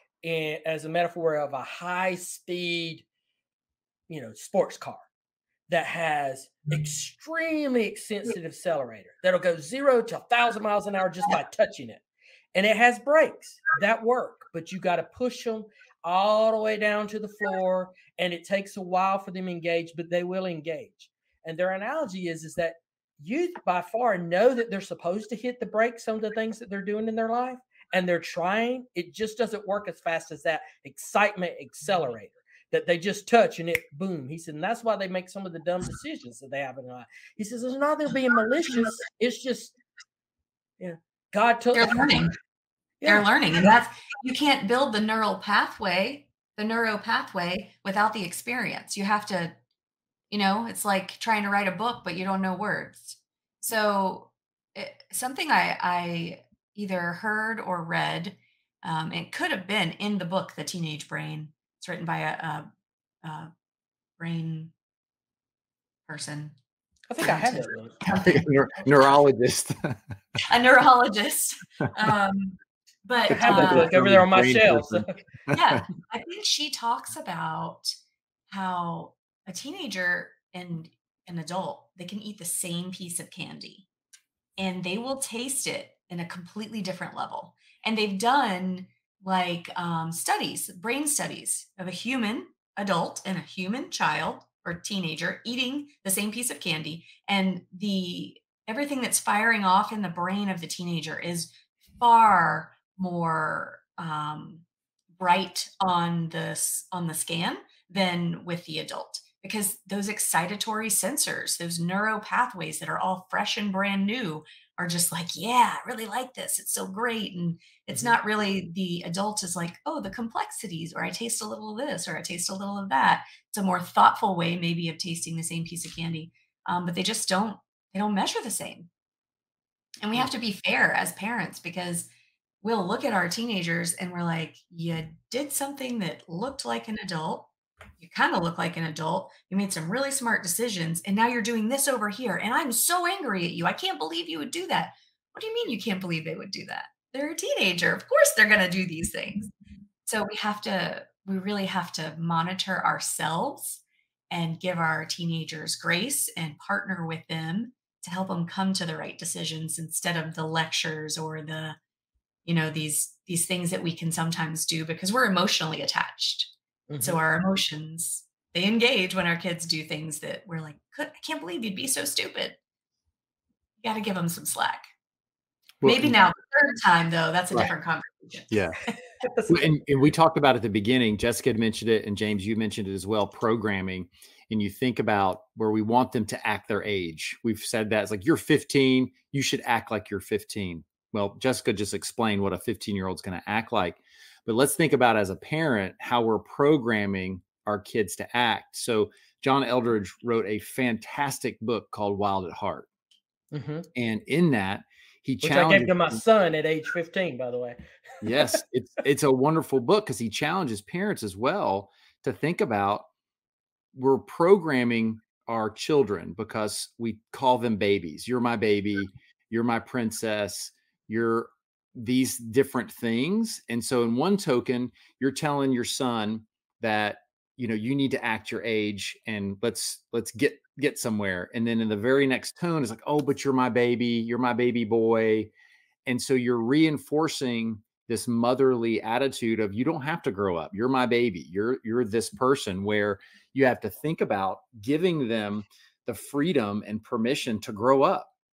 in, as a metaphor of a high speed, you know, sports car that has mm. extremely sensitive accelerator that'll go zero to a thousand miles an hour just by touching it. And it has brakes that work, but you got to push them all the way down to the floor. And it takes a while for them to engage, but they will engage. And their analogy is, is that youth by far know that they're supposed to hit the brakes on the things that they're doing in their life and they're trying, it just doesn't work as fast as that excitement mm-hmm. accelerator that they just touch and it boom. He said, and that's why they make some of the dumb decisions that they have in life. He says, it's not they're being malicious. It's just, yeah, God took. They're learning. Yeah. They're learning, and that's you can't build the neural pathway, the neuro pathway, without the experience. You have to, you know, it's like trying to write a book, but you don't know words. So, it, something I I either heard or read. Um, it could have been in the book, The Teenage Brain. It's written by a, a, a brain person. I think I have it. neurologist. a neurologist. Um, but I have that book over there on my shelf. yeah, I think she talks about how a teenager and an adult they can eat the same piece of candy, and they will taste it in a completely different level. And they've done like um, studies, brain studies of a human adult and a human child or teenager eating the same piece of candy, and the everything that's firing off in the brain of the teenager is far more um, bright on the on the scan than with the adult because those excitatory sensors, those neuro pathways that are all fresh and brand new, are just like, yeah, I really like this. It's so great. And it's mm-hmm. not really the adult is like, oh, the complexities, or I taste a little of this, or I taste a little of that. It's a more thoughtful way, maybe, of tasting the same piece of candy. Um, but they just don't, they don't measure the same. And we have to be fair as parents because we'll look at our teenagers and we're like, you did something that looked like an adult you kind of look like an adult. You made some really smart decisions, and now you're doing this over here. And I'm so angry at you. I can't believe you would do that. What do you mean you can't believe they would do that? They're a teenager. Of course they're going to do these things. So we have to, we really have to monitor ourselves and give our teenagers grace and partner with them to help them come to the right decisions instead of the lectures or the you know these these things that we can sometimes do because we're emotionally attached Mm-hmm. So our emotions, they engage when our kids do things that we're like, I can't believe you'd be so stupid. You got to give them some slack. Well, Maybe now, the third time, though, that's a right. different conversation. Yeah. and, and, we talked about at the beginning, Jessica had mentioned it, and James, you mentioned it as well programming. And you think about where we want them to act their age. We've said that it's like, you're 15, you should act like you're 15. Well, Jessica just explained what a 15 year old's going to act like. But let's think about as a parent how we're programming our kids to act. So John Eldredge wrote a fantastic book called Wild at Heart. Mm-hmm. And in that, he Which I gave to my son at age 15, by the way. yes, it's it's a wonderful book because he challenges parents as well to think about we're programming our children because we call them babies. You're my baby, you're my princess, you're these different things. And so in one token, you're telling your son that you know you need to act your age and let's let's get get somewhere. And then in the very next tone is like, "Oh, but you're my baby, you're my baby boy." And so you're reinforcing this motherly attitude of you don't have to grow up. You're my baby. You're you're this person where you have to think about giving them the freedom and permission to grow up